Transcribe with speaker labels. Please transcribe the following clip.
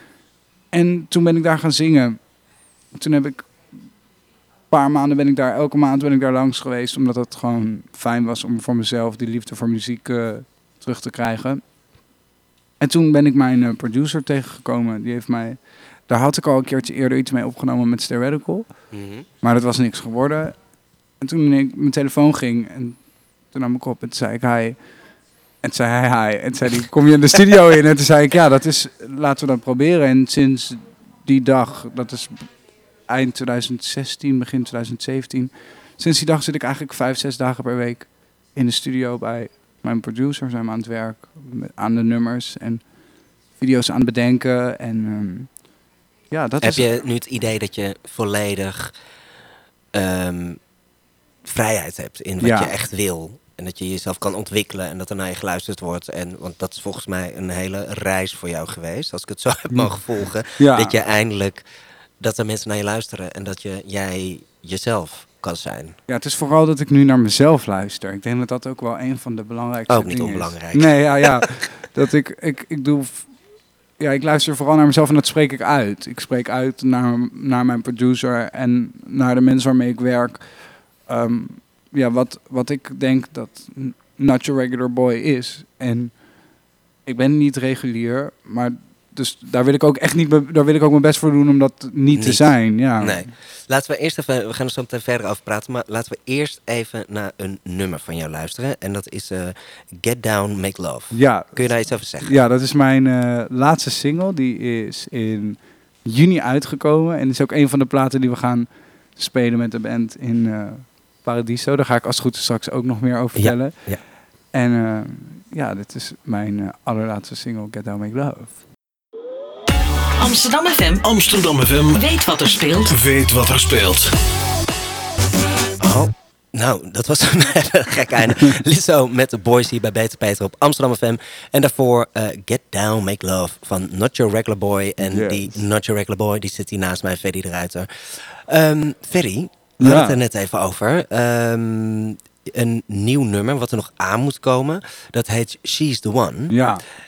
Speaker 1: En toen ben ik daar gaan zingen. Toen heb ik een paar maanden ben ik daar, elke maand ben ik daar langs geweest, omdat het gewoon fijn was om voor mezelf die liefde voor muziek eh, terug te krijgen. En toen ben ik mijn eh, producer tegengekomen. Die heeft mij, daar had ik al een keertje eerder iets mee opgenomen met Stair Radical.
Speaker 2: Mhm.
Speaker 1: Maar dat was niks geworden. En toen ik mijn telefoon ging en toen nam ik op en toen zei ik, hi, En toen zei hij hi. En toen zei hij, kom je in de studio in? En toen zei ik, ja, dat is, laten we dat proberen. En sinds die dag, dat is eind 2016, begin 2017. Sinds die dag zit ik eigenlijk vijf, zes dagen per week in de studio bij mijn producer. Zijn we aan het werk, aan de nummers en video's aan het bedenken. En ehm, ja, dat
Speaker 2: Heb
Speaker 1: is...
Speaker 2: je nu het idee dat je volledig ehm, vrijheid hebt in wat
Speaker 1: Ja.
Speaker 2: je echt wil? En dat je jezelf kan ontwikkelen en dat er naar je geluisterd wordt. En, want dat is volgens mij een hele reis voor jou geweest. Als ik het zo heb mogen volgen.
Speaker 1: Ja.
Speaker 2: Dat je eindelijk, dat er mensen naar je luisteren. En dat je, jij jezelf kan zijn.
Speaker 1: Ja, het is vooral dat ik nu naar mezelf luister. Ik denk dat dat ook wel een van de belangrijkste
Speaker 2: Ook niet
Speaker 1: dingen is.
Speaker 2: onbelangrijk.
Speaker 1: Nee, ja, ja. dat ik, ik, ik doe... Ja, ik luister vooral naar mezelf en dat spreek ik uit. Ik spreek uit naar, naar mijn producer en naar de mensen waarmee ik werk. Ehm, ja, wat, wat ik denk dat Not Your Regular Boy is. En ik ben niet regulier, maar dus daar wil ik ook echt niet, daar wil ik ook mijn best voor doen om dat niet, te zijn. Ja.
Speaker 2: Nee. Laten we eerst even, we gaan er zo meteen verder over praten. Maar laten we eerst even naar een nummer van jou luisteren. En dat is eh, Get Down, Make Love.
Speaker 1: Ja,
Speaker 2: Kun je daar iets over zeggen?
Speaker 1: Ja, dat is mijn eh, laatste single. Die is in juni uitgekomen. En is ook een van de platen die we gaan spelen met de band in eh, Paradiso. Daar ga ik als het goed is straks ook nog meer over vertellen.
Speaker 2: ja.
Speaker 1: En eh, ja, dit is mijn eh, allerlaatste single, Get Down Make Love.
Speaker 3: Amsterdam FM
Speaker 4: Amsterdam FM
Speaker 3: weet wat er speelt.
Speaker 4: weet wat er speelt.
Speaker 2: Oh, nou, dat was een gek einde. Lizzo met de boys hier bij Beter Peter op Amsterdam FM. En daarvoor eh, Get Down, Make Love van Not Your Regular Boy. En
Speaker 1: Yes.
Speaker 2: die Not Your Regular Boy, die zit hier naast mij, Ferry de Ruiter. Ehm Ferry, we hadden het er net even over. Ehm, een nieuw nummer wat er nog aan moet komen. Dat heet She's the One.
Speaker 1: Ja,